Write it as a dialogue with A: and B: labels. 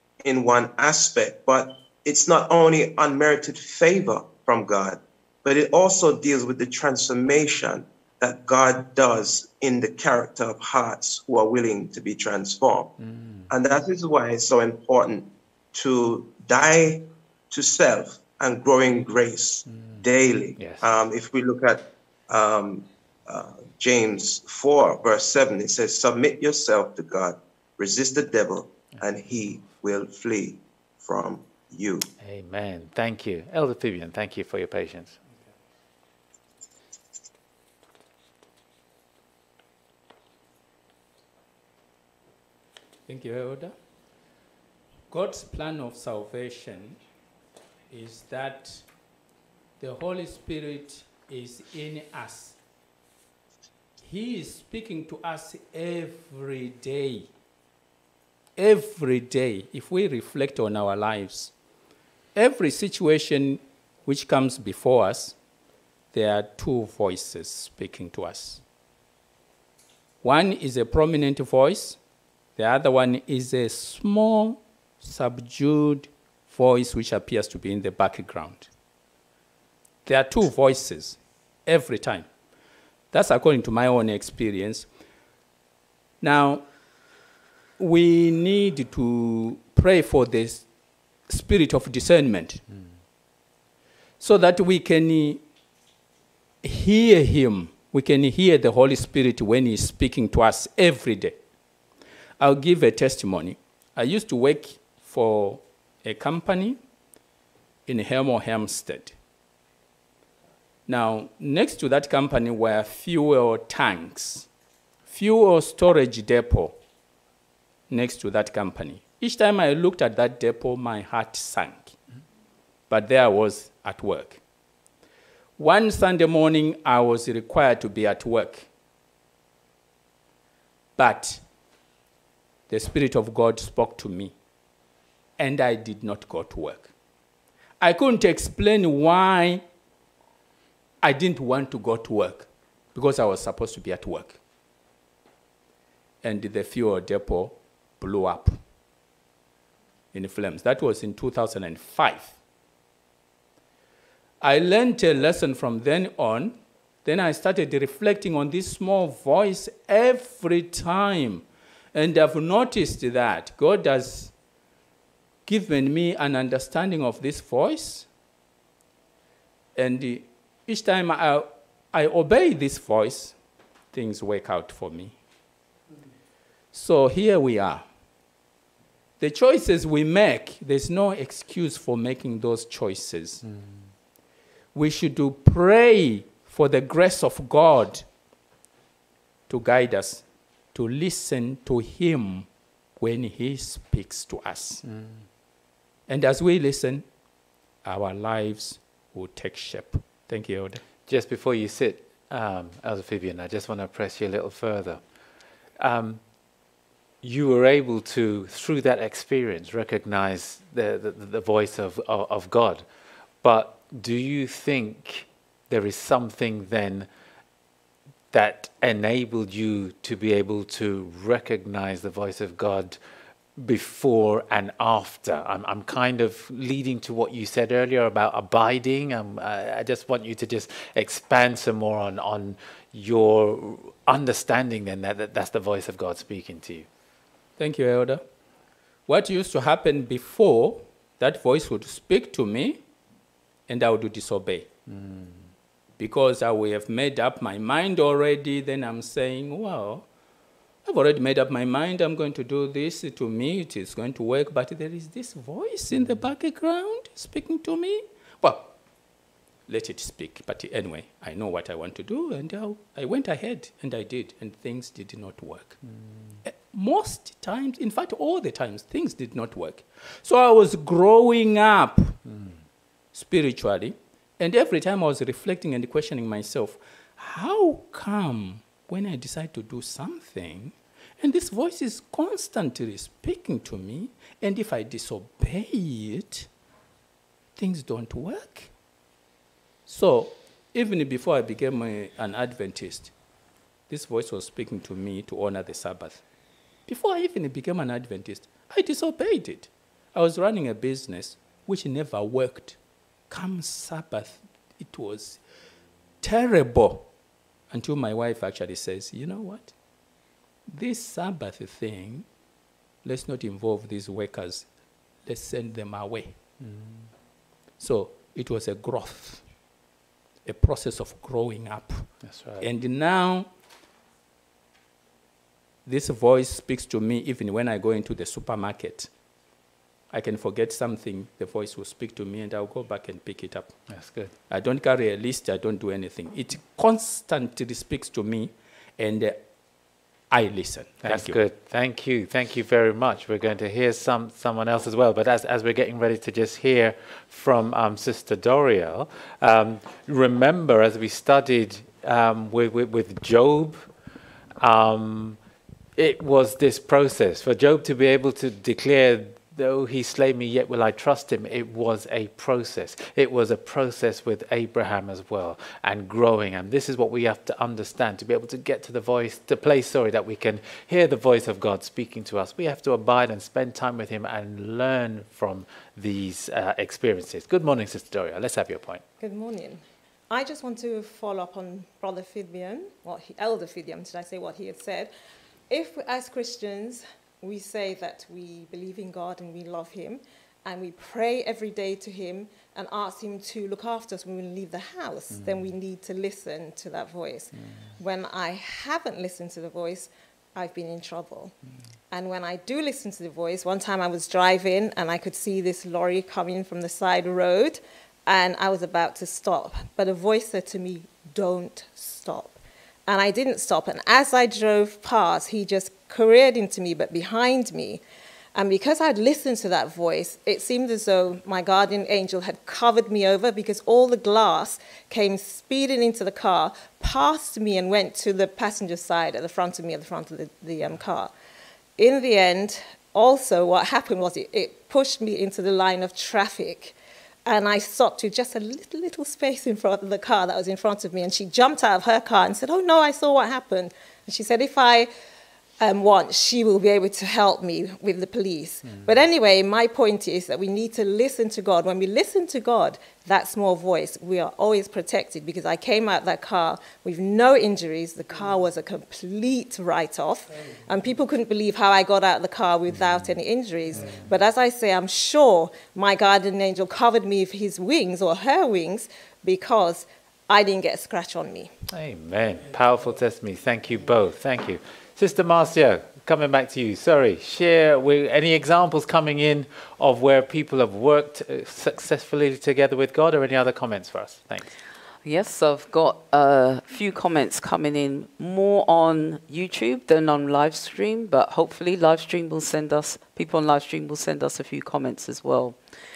A: in one aspect, but it's not only unmerited favor from God, but it also deals with the transformation that God does in the character of hearts who are willing to be transformed. Mm. And that is why it's so important to die to self and growing grace mm. daily.
B: Yes.
A: Um, if we look at um, uh, James 4, verse 7, it says, Submit yourself to God, resist the devil, and he will flee from you.
B: Amen. Thank you. Elder Fabian, thank you for your patience.
C: Thank you, Elder. God's plan of salvation is that the Holy Spirit is in us. He is speaking to us every day. Every day, if we reflect on our lives, every situation which comes before us, there are two voices speaking to us. One is a prominent voice, the other one is a small, subdued voice which appears to be in the background. There are two voices every time. That's according to my own experience. Now, we need to pray for this spirit of discernment mm. so that we can hear him. We can hear the Holy Spirit when he's speaking to us every day. I'll give a testimony. I used to work for a company in Hemel Hempstead. Now, next to that company were fuel tanks, fuel storage depot next to that company. Each time I looked at that depot, my heart sank. But there I was at work. One Sunday morning, I was required to be at work. But the Spirit of God spoke to me, and I did not go to work. I couldn't explain why I didn't want to go to work because I was supposed to be at work. And the fuel depot blew up in flames. That was in 2005. I learned a lesson from then on. Then I started reflecting on this small voice every time. And I've noticed that God has given me an understanding of this voice. And each time I, I obey this voice, things work out for me. So here we are. The choices we make, there's no excuse for making those choices. Mm. We should do pray for the grace of God to guide us, to listen to Him when He speaks to us. Mm. And as we listen, our lives will take shape. Thank you, Elder.
B: Just before you sit, um, Elder Fabian, I just want to press you a little further. Um, you were able to, through that experience, recognize the, the, the voice of, of, God. But do you think there is something then that enabled you to be able to recognize the voice of God before and after? I'm, I'm kind of leading to what you said earlier about abiding. Um, I just want you to just expand some more on, on your understanding then that, that that's the voice of God speaking to you.
C: Thank you, Elder. What used to happen before, that voice would speak to me and I would disobey. Mm. Because I would have made up my mind already, then I'm saying, well, I've already made up my mind, I'm going to do this to me, it is going to work, but there is this voice in the background speaking to me. Well, let it speak. But anyway, I know what I want to do, and I, I went ahead and I did, and things did not work. Mm most times, in fact, all the times, things did not work. So I was growing up mm. spiritually, and every time I was reflecting and questioning myself, how come when I decide to do something, and this voice is constantly speaking to me, and if I disobey it, things don't work? So, even before I became a, an Adventist, this voice was speaking to me to honor the Sabbath. Before I even became an Adventist, I disobeyed it. I was running a business which never worked. Come Sabbath, it was terrible until my wife actually says, you know what? This Sabbath thing, let's not involve these workers. Let's send them away. Mm. So it was a growth, a process of growing up.
B: That's right.
C: And now this voice speaks to me even when I go into the supermarket. I can forget something, the voice will speak to me, and I'll go back and pick it up.
B: That's good.
C: I don't carry a list, I don't do anything. It constantly speaks to me, and uh, I listen.
B: That's good. Thank you. Thank you very much. We're going to hear some someone else as well. But as, as we're getting ready to just hear from um, Sister Doriel, um, remember as we studied um, with, with, with Job, um, it was this process for Job to be able to declare, though he slay me, yet will I trust him. It was a process. It was a process with Abraham as well and growing. And this is what we have to understand to be able to get to the voice, to place, sorry, that we can hear the voice of God speaking to us. We have to abide and spend time with him and learn from these uh, experiences. Good morning, Sister Doria. Let's have your point.
D: Good morning. I just want to follow up on Brother what he, Elder Fabian, should I say what he had said if as Christians we say that we believe in God and we love Him, and we pray every day to Him and ask Him to look after us when we leave the house, mm. then we need to listen to that voice. Mm. When I haven't listened to the voice, I've been in trouble. Mm. And when I do listen to the voice, one time I was driving and I could see this lorry coming from the side road, and I was about to stop. But a voice said to me, Don't stop and I didn't stop. And as I drove past, he just careered into me, but behind me. And because I'd listened to that voice, it seemed as though my guardian angel had covered me over because all the glass came speeding into the car, past me, and went to the passenger side at the front of me, at the front of the, the um, car. In the end, also, what happened was it, it pushed me into the line of traffic and I stopped to just a little, little space in front of the car that was in front of me. And she jumped out of her car and said, Oh, no, I saw what happened. And she said, If I um, want, she will be able to help me with the police. Hmm. But anyway, my point is that we need to listen to God. When we listen to God, that small voice, we are always protected because I came out that car with no injuries. The car hmm. was a complete write off, and people couldn't believe how I got out of the car without hmm. any injuries. But as I say, I'm sure my guardian angel covered me with his wings or her wings because I didn't get a scratch on me.
B: Amen. Powerful testimony. Thank you both. Thank you. Sister Marcia, coming back to you. Sorry, share any examples coming in of where people have worked uh, successfully together with God or any other comments for us? Thanks.
E: Yes, I've got a few comments coming in more on YouTube than on live stream, but hopefully live stream will send us people on live stream will send us a few comments as well.